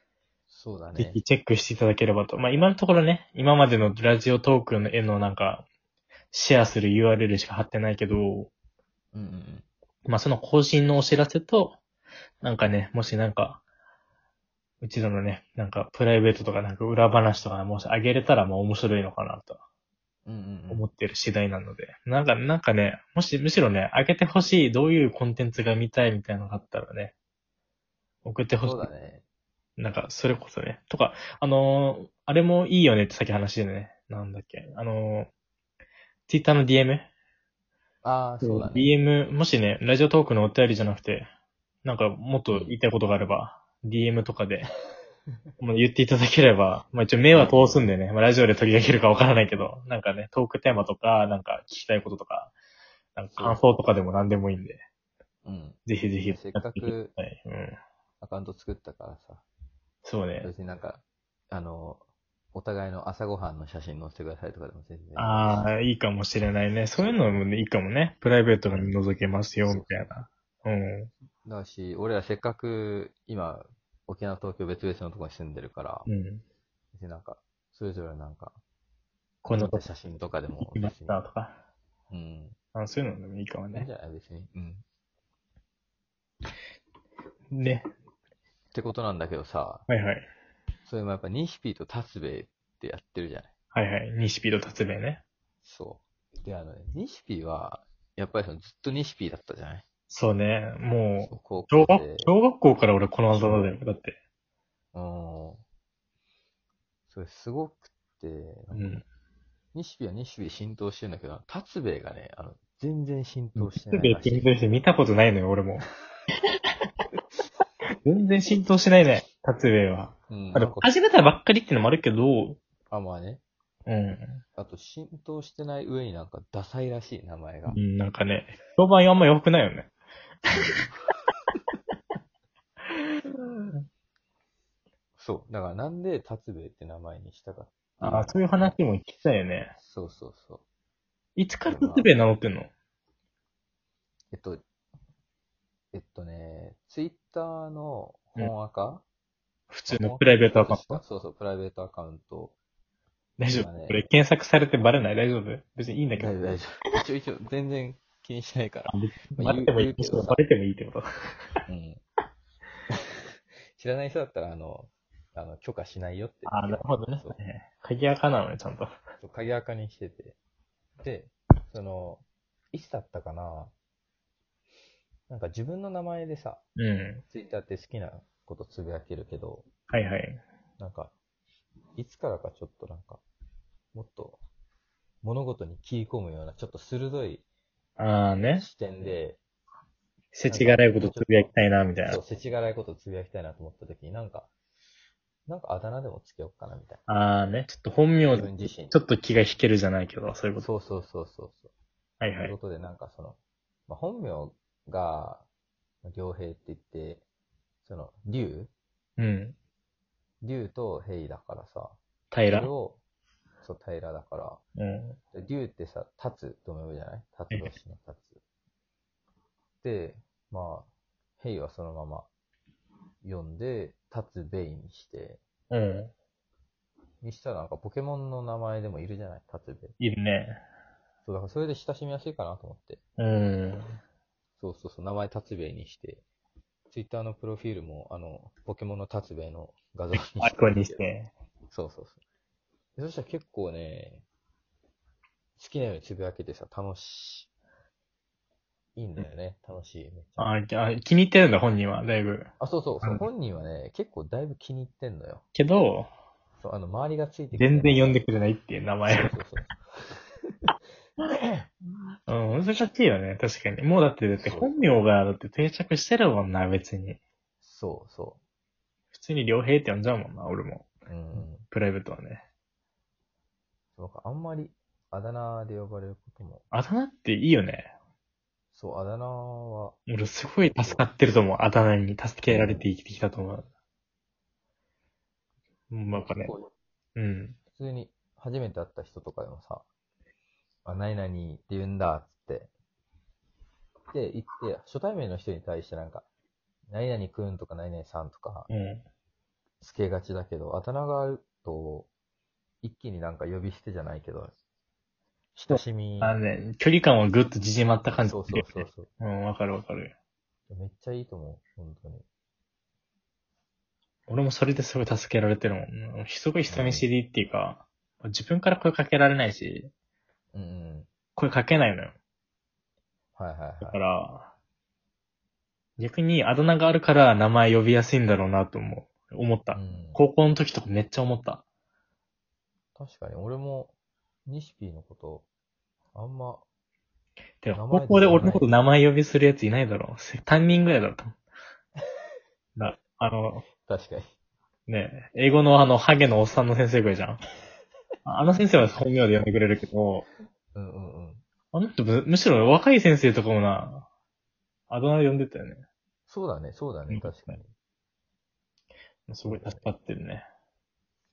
そうだぜねひ。チェックしていただければと。まあ、今のところね、今までのラジオトークの絵のなんか、シェアする URL しか貼ってないけど、うんうんうん。まあ、その更新のお知らせと、なんかね、もしなんか、うちらのね、なんかプライベートとかなんか裏話とかもしあげれたらまあ面白いのかなとうんうんう思ん。ってる次第なので、なんか、なんかね、もし、むしろね、あげてほしい、どういうコンテンツが見たいみたいなのがあったらね、送ってほしいそう。だね。なんか、それこそね。とか、あのーあれもいいよねってさっき話してたね。なんだっけ。あのー、Twitter の DM? ああ、そうだね。 DM、もしね、ラジオトークのお便りじゃなくて、なんか、もっと言いたいことがあれば、DM とか で、もう言っていただければ、まあ一応目は通すんでね、まあラジオで取り上げるかわからないけど、なんかね、トークテーマとか、なんか聞きたいこととか、なんか感想とかでも何でもいいんで、うん。ぜひぜひ。せっかくはい、うん。アカウント作ったからさ。そうね。別になんか、あの、お互いの朝ごはんの写真載せてくださいとかでも全然。ああ、いいかもしれないね。そういうのもね、いいかもね。プライベートが覗けますよ、みたいな。うん。だし、俺らせっかく今、沖縄、東京別々のところに住んでるから、うん。別になんか、それぞれなんか、こんな撮こったと写真とかでもしま別しに、たとか。うん。あそういうのでもいいかもいいんねじ。ゃない別に。うん。ね。ってことなんだけどさ、はいはい。それもやっぱニシピとタスベイってやってるじゃないはいはい。西ピード達兵衛ね。そう。で、あのね、ニシピは、やっぱりそのずっとニシピだったじゃないそうね。もう、そ小う高校学生。、小学校から俺この技だよ。だって。うん。それすごくて、うん。ニシピはニシピ浸透してるんだけど、タツベイがね、あの、全然浸透して達な兵衛いっらてし見いて。る人見たことないのよ、俺も。 全然浸透しないね、達兵衛は。うん、あなでんもか始めたばっかりってのもあるけど、あ、まあね。うん。あと、浸透してない上になんか、ダサいらしい名前がう。ん、なんかね、評判あんま良くないよね。そう。だから、なんで、達兵衛って名前にしたか。ああ、そういう話も聞きたいよね。そうそうそう。いつから達兵衛名乗ってんのえっと、えっとね、ツイッターの本アカ、普通のプライベートアカウンそうト。そうそう、プライベートアカウント。大丈夫今ねこれ検索されてバレない大丈夫別にいいんだ大け丈ど。夫、大丈夫。一応、一応、全然気にしないから。バレてもいい言うけどさバレてもいいってこと。うん。 知らない人だったら、あの、あの許可しないよって。ああ、なるほどねそう。鍵垢なのね、ちゃんと。そう、鍵垢にしてて。で、その、いつだったかななんか自分の名前でさ、うん。ツイッターって好きなことつぶやけるけど、はいはい。なんか、いつからかちょっとなんか、もっと物事に切り込むような、ちょっと鋭いああね。視点で、せちがらいことつぶやきたいな、みたいそなう、。せちがらいことをつぶやきたいなと思った時に、なんか、なんかあだ名でもつけようかなみたいああね。ちょっと本名な。で自分自身。ちょっと気が引けるじゃないけど、そういうこと。そうそうそうそうそう。はいとはいいうい。ことで、なんかその、まあ、本名が、良平って言って、その、竜うん。竜と平だからさ、そ平れ。を、そう、平だかうん。ら、で竜ってさ、立つとも呼ぶじゃない立つ年の立つ。で、まあ、平はそのまま読んで、立つイにして、うん。にしたらなんかポケモンの名前でもいるじゃない立つイいるね。そう、だからそれで親しみやすいかなと思って。うん。そうそうそう、名前立つべにして、ツイッターのプロフィールも、あの、ポケモンの立つべの画像にして。アイコンにし。て。そうそうそう。でそしたら結構ね、好きなようにつぶやけてさ、楽しい。いいんだよね、楽しい。めっちゃ。あーあ、気に入ってるんだ、本人は、だいぶ。あ、そうそうそうう、ん本人はね、結構だいぶ気に入ってんのよ。けど、そう、あの、周りがついて全然読呼んでくれないっていう名前そう。そうそう。うん、難しいよね、確かに。もうだって、だって本名が、だって定着してるもんな、別に。そうそ普通に良平って呼んじゃうもんな、俺も。う。うん。プライベートはね。そうか、あんまり、あだ名で呼ばれることも。あだ名っていいよね。そう、あだ名は、俺すごい助かってると思う。あだ名に助けられて生きてきたと思う。うん、なんかねこ。ううん。普通に初めて会った人とかでもさ、あ、何々って言うんだっつって。で、行って、初対面の人に対してなんか、何々くんとか何々さんとか、うん。つけがちだけど、あだ名があると、一気になんか呼び捨てじゃないけど、親しみ。あのね、距離感はぐっと縮まった感じそうそうそうそう。うん、わかるわかる。めっちゃいいと思う、本当に。俺もそれですごい助けられてるもん。うんすごい人見知りっていうか、自分から声かけられないし、うんうん。声かけないのよ。はいはいだはかい。ら、逆にあだ名があるから名前呼びやすいんだろうなと思う。思ったう。ん、高校の時とかめっちゃ思った。確かに、俺も、ニシピーのこと、あんま、てか、名前で高校で俺のこと名前呼びするやついないだろう。せ担任ぐらいだったもん。な、あの、確かに。ね、英語のあの、ハゲのおっさんの先生ぐらいじゃん。ああの先生は本名で呼んでくれるけど、うんうんうん。あの人む、むしろ若い先生とかもな、あだ名で呼んでたよね。そうだね、そうだうんね、確かに。すごい助かってるね。